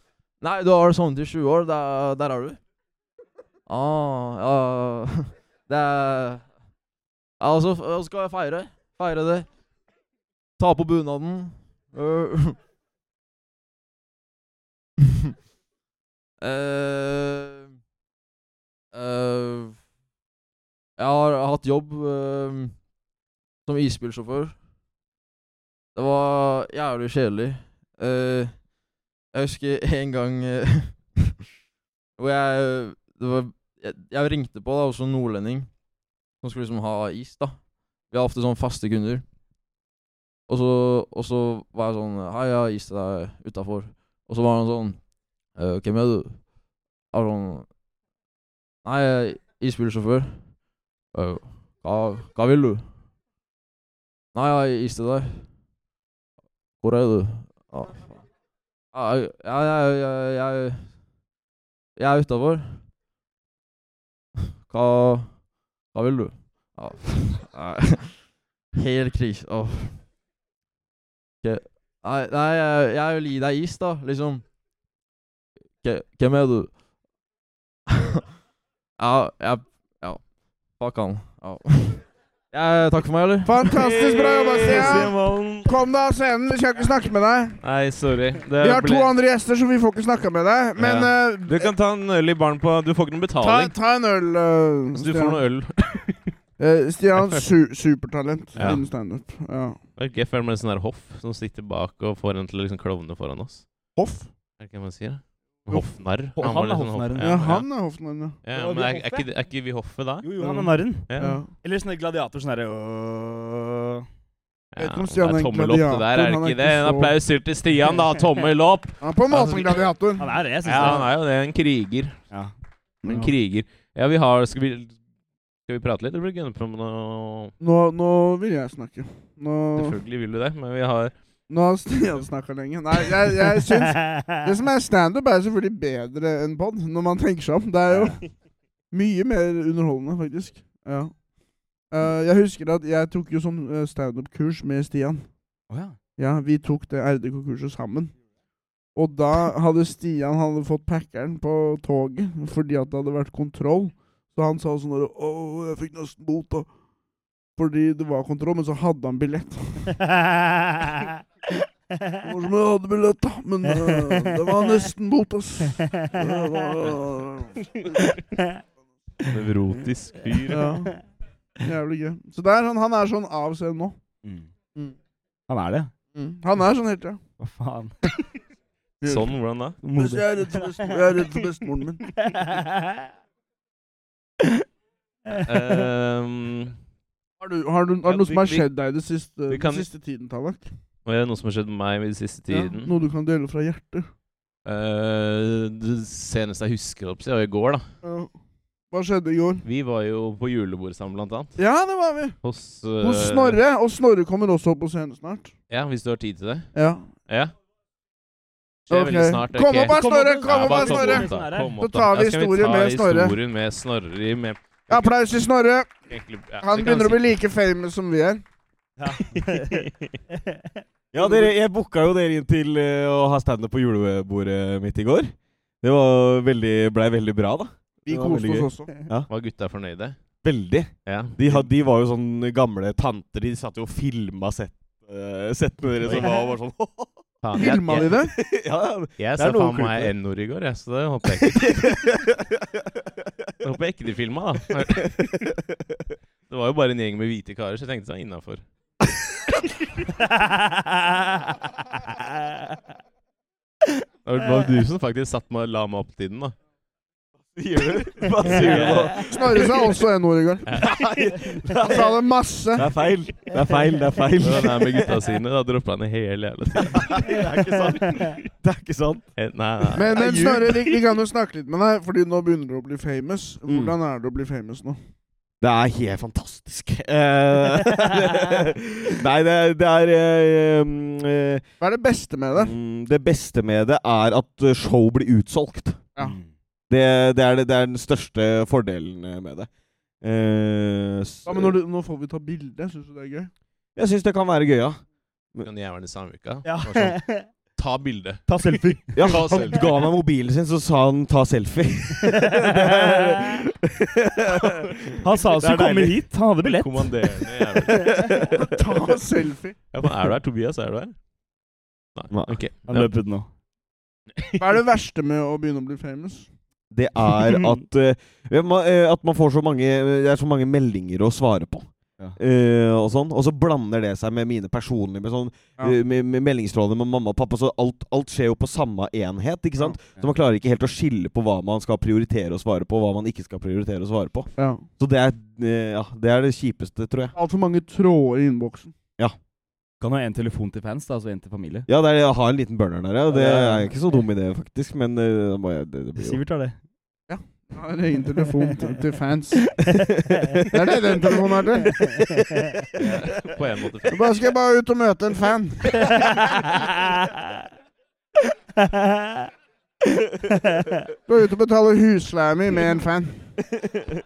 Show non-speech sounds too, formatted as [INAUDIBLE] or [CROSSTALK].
Nei, du har sånn til 20 år. Der, der er du. Ah, ja Det er Ja, altså, f- og skal jeg feire. Feire det. Ta på bunaden. Øh. [LAUGHS] Eh, eh, jeg har hatt jobb eh, som isbilsjåfør. Det var jævlig kjedelig. Eh, jeg husker en gang eh, [LAUGHS] hvor jeg det var, jeg, jeg ringte på da, hos en nordlending som skulle liksom ha is. da. Vi har ofte sånne faste kunder. Og så, og så var jeg sånn Hei, jeg har is til deg utafor. Og så var han sånn «Eh, Hvem er du? Jeg var sånn Nei, jeg er isbilsjåfør. «Eh, hva, hva vil du? Nei, jeg har is til deg. Hvor er du? «Ja, faen. «Ja, Jeg Jeg, jeg, jeg, jeg er utafor. Hva Hva vil du? Ja. [LAUGHS] Nei. Helt krise. Åh. Ok. Nei, nei jeg, jeg vil gi deg is, da, liksom. «Ok, Hvem er du? [LAUGHS] ja, jeg Ja. Fuck han. Ja. Jeg, takk for meg, eller? Fantastisk bra jobba, Stian. Simon. Kom deg av scenen, vi skal ikke snakke med deg. Nei, sorry. Det Vi har to ble- andre gjester, så vi får ikke snakka med deg. Men eh, Du kan ta en øl i baren på Du får ikke noen ta, betaling. ta en øl, eh, så du får Stian. noe øl. Eh, Stian, su supertalent Ja. innen standup. Ja. Er ikke FM en sånn der hoff som sitter bak og får en til å liksom klovne foran oss? Hoff? Er det ikke det man sier? Jo. Hoffnarr. Han var er litt sånn hoffnarren. hoff- Ja, han er hoffnarren, ja. Ja, Ja, men vi er, er er, hoffet. ikke, er ikke vi hoffet da? Jo, jo, han er narren. Ja. ja. Eller sånn gladiator sånn derre øh. vet ikke om Ja, Stian det er er en tommel opp, det der. Er gladiator, det han er ikke det? En ikke så- applaus til til Stian, da. Tommel [LAUGHS] opp. Han er på en måte en gladiator. Han er det, jeg syns Ja, han er jo det. En kriger. det. Ja. En Ja. kriger. Ja, vi har Skal vi, skal vi prate litt? Eller blir det gønne på med noe Nå, nå vil jeg snakke. Nå, Selvfølgelig vil du det, men vi har nå har Stian snakka lenge. Nei, jeg, jeg syns [LAUGHS] Det som er standup, er selvfølgelig bedre enn pod, når man tenker seg om. Det er jo mye mer underholdende, faktisk. Ja. Eh, jeg husker at jeg tok jo sånn eh, standup-kurs med Stian. Å ja. Ja, Vi tok det RDK-kurset sammen. Og da hadde Stian hadde fått packeren på toget fordi at det hadde vært kontroll. Så han sa sånn der, Å, jeg fikk nesten bot, da. Fordi det var kontroll, men så hadde han billett. Det var som jeg hadde billett, da, men eh, det var nesten bot, ass. Det var, Nevrotisk fyr. [LAUGHS] Ja. eh, Jævlig gøy. Så der, han, han er sånn av seg nå. Mm. Mm. Han er det. Han er sånn helt, ja. Hva faen. Sånn, hvordan da? [LAUGHS] Jeg er redd for, best, jeg er redd for bestemoren min. Ehm, Har du, har du, har Ja, du noe som vi- har vi- skjedd deg det siste, vi den kan- siste tiden, Tallak? Og det er noe som har skjedd med meg i den siste tiden. noe du kan dele fra hjertet. Eh, det seneste jeg husker, opp, var i går. da Ja. Hva skjedde i går? Vi var jo på julebord sammen, blant annet. Ja, det var vi! Hos, Hos eh, Snorre. Og Snorre kommer også opp på scenen snart. Ja, Hvis du har tid til det. Ja. Ja. Skjer Ok. veldig snart. Kom opp her, Kom Snorre! opp, Kom Ja, opp bare her, kom Snorre! opp, da. Kom Så opp, da. tar vi Ja, skal vi historien ta med Snorre. historien med Snorre. Med Applaus til Snorre! egentlig, ja, Han det kan begynner å vi bli like famous som vi er. Ja, dere, jeg booka jo dere inn til eh, å ha standup på julebordet mitt i går. Det var veldig, blei veldig bra, da. Vi Det var koste veldig oss også. si. Var gutta fornøyde? Veldig. Ja. De, had, de var jo sånn gamle tanter. De satt jo og filma sett, eh, settene deres og var bare sånn [LAUGHS] Faen, jeg- Filma de det? Ja, [LAUGHS] Jeg Det sa er noe faen meg klipp. N-ord i går, jeg, så det håper jeg ikke. Jeg håper jeg ikke de filma, da. Det var jo bare en gjeng med hvite karer, så jeg tenkte det var innafor. Det var du som faktisk satt meg og la meg opp til den, da. Gjør du? Hva sier du nå? Snorre sa også en ord i går. Nei, Han sa det masse. det er feil. Det er feil. Det er feil. Det var der med gutta sine, da droppa han i hele jævla tiden. [LAUGHS] Det er ikke sant. Det er ikke sant. Eh, Nei, nei. Men, men Nei, Snorre, vi, vi kan jo snakke litt med deg, Fordi nå begynner du å bli famous. Hvordan er det å bli famous nå? Det er helt fantastisk. Eh, [LAUGHS] Nei, det, er- det er eh, um, eh, Hva er det beste med det? mm, Det beste med det er at eh, show blir utsolgt. Ja. Mm. Det, det, er, det, det er den største fordelen med det. Eh, s- Ja, men når du, nå får vi ta bilde. Syns du det er gøy? Jeg syns det kan være gøy, ja. Den jævelen i samme uka. Ja. Det var Sånn, ta bilde. [LAUGHS] Ta selfie. Ja, Ta [LAUGHS] han selfie. ga meg mobilen sin, så sa han 'ta selfie'. [LAUGHS] Han sa Det også er 'du kommer deilig. hit'. Han hadde billett. Kommanderende jævel. [LAUGHS] Ta selfie. Ja, men er du her, Tobias? Er du her? Nei. Nei. Ok. Han løp ut nå. Hva er det verste med å begynne å bli famous? Det [LAUGHS] er at, eh, man, eh, at man får så mange Det er så mange meldinger å svare på. Ja. Eh, og sånn Og så blander det seg med mine personlige med sånn, Ja. eh, med, med meldingstråder med mamma og pappa. Så alt, alt skjer jo på samme enhet. Ikke sant? Så man klarer ikke helt å skille på hva man skal prioritere å svare på, og hva man ikke skal prioritere å svare på. Ja. Så det er, eh, ja, det, er det kjipeste, tror jeg. Altfor mange tråder i innboksen. Kan ha en telefon til fans, da, altså en til familie. Ja, det er, jeg har en liten burner der, ja. Det Ja. er ikke så dum idé, faktisk. Men eh, da må jeg- det, det blir jo Sivert har det. Jeg har en egen telefon til, til [LAUGHS] [LAUGHS] fans. Det er det den telefonen er til. På en måte. Da skal jeg bare ut og møte en fan. Du er ute og betaler husleia mi med en [LAUGHS] fan.